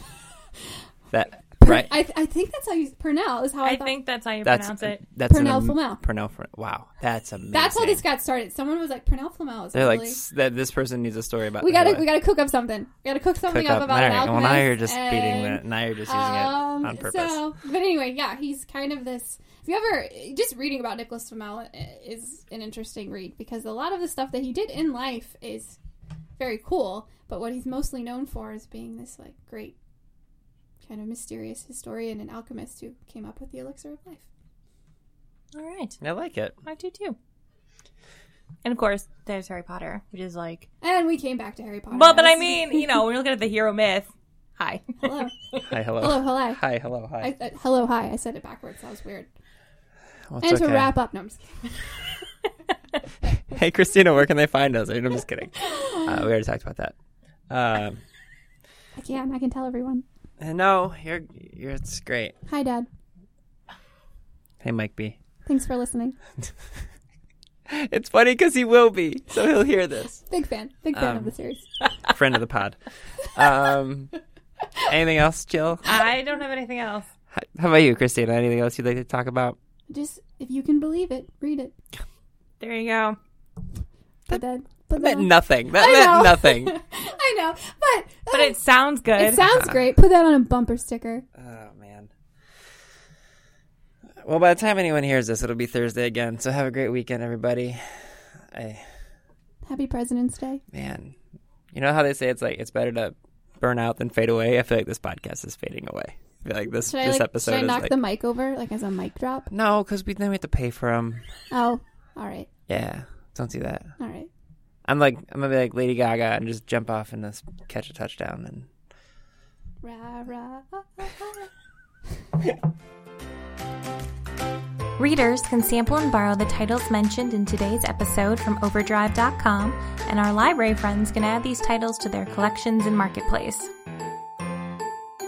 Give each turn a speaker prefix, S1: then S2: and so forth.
S1: that right?
S2: I, I think that's how you Purnell is how I,
S3: I
S2: thought.
S3: think that's how you
S1: that's
S3: pronounce it.
S1: that's an
S2: Purnell
S1: am-
S2: Flamel.
S1: Purnell Fr- Wow, that's amazing.
S2: that's how this got started. Someone was like Purnell Flamel is
S1: They're like
S2: really-
S1: "S- that. This person needs a story about.
S2: we
S1: their
S2: gotta
S1: wife."
S2: we gotta cook up something. We gotta cook something
S1: Cook
S2: up,
S1: up.
S2: about
S1: All
S2: an
S1: right, Well,
S2: alchemist.
S1: now you're just beating
S2: and-
S1: that. Now you're just using
S2: Um,
S1: it on purpose.
S2: So, but anyway, yeah, he's kind of this. If you ever just reading about Nicholas Flamel uh, is an interesting read because a lot of the stuff that he did in life is very cool, but what he's mostly known for is being this like great, kind of mysterious historian and alchemist who came up with the elixir of life.
S3: All right.
S1: I like it.
S3: I do too. And of course, there's Harry Potter, which is like.
S2: And we came back to Harry Potter.
S3: Well, but I
S2: That's-
S3: mean, you know, when you look at the hero myth, hi.
S2: hello,
S1: Hi, hello.
S2: hello, hello. Hi.
S1: Hi, hello, hi.
S2: I, I, hello, hi. I said it backwards. That was weird.
S1: Well, it's
S2: And to
S1: okay.
S2: wrap up, no, I'm just kidding.
S1: Hey, Christina, where can they find us? I'm just kidding. Uh, we already talked about that. Um,
S2: I can. I can tell everyone.
S1: and no, you're, you're. It's great.
S2: Hi, Dad.
S1: Hey, Mike B.
S2: Thanks for listening.
S1: It's funny because he will be, so he'll hear this.
S2: Big fan. Big fan
S1: Um,
S2: of the series.
S1: Friend of the pod. Um, anything else, Jill?
S3: I don't have anything else.
S1: How how about you, Christina? Anything else you'd like to talk about?
S2: Just if you can believe it, read it.
S3: There you go.
S2: But then, but
S1: That meant
S2: then,
S1: nothing. That
S2: I know.
S1: meant nothing.
S2: I know, but uh,
S3: But it sounds good.
S2: it sounds great. Put that on a bumper sticker.
S1: Oh man. Well, by the time anyone hears this, it'll be Thursday again. So have a great weekend, everybody. I
S2: Happy President's Day.
S1: man, you know how they say it's like it's better to burn out than fade away. I feel like this podcast is fading away. I feel like this
S2: Should I
S1: this
S2: like?
S1: episode
S2: should I
S1: is
S2: knock
S1: like
S2: the mic over like as a mic drop?
S1: no, because we then we have to pay for them.
S2: Oh, all right,
S1: Yeah, don't do that.
S2: all right.
S1: I'm like I'm gonna be like Lady Gaga and just jump off and just catch a touchdown and.
S2: Rah, rah, ah, ah, ah.
S3: Readers can sample and borrow the titles mentioned in today's episode from Overdrive.com, and our library friends can add these titles to their collections and marketplace.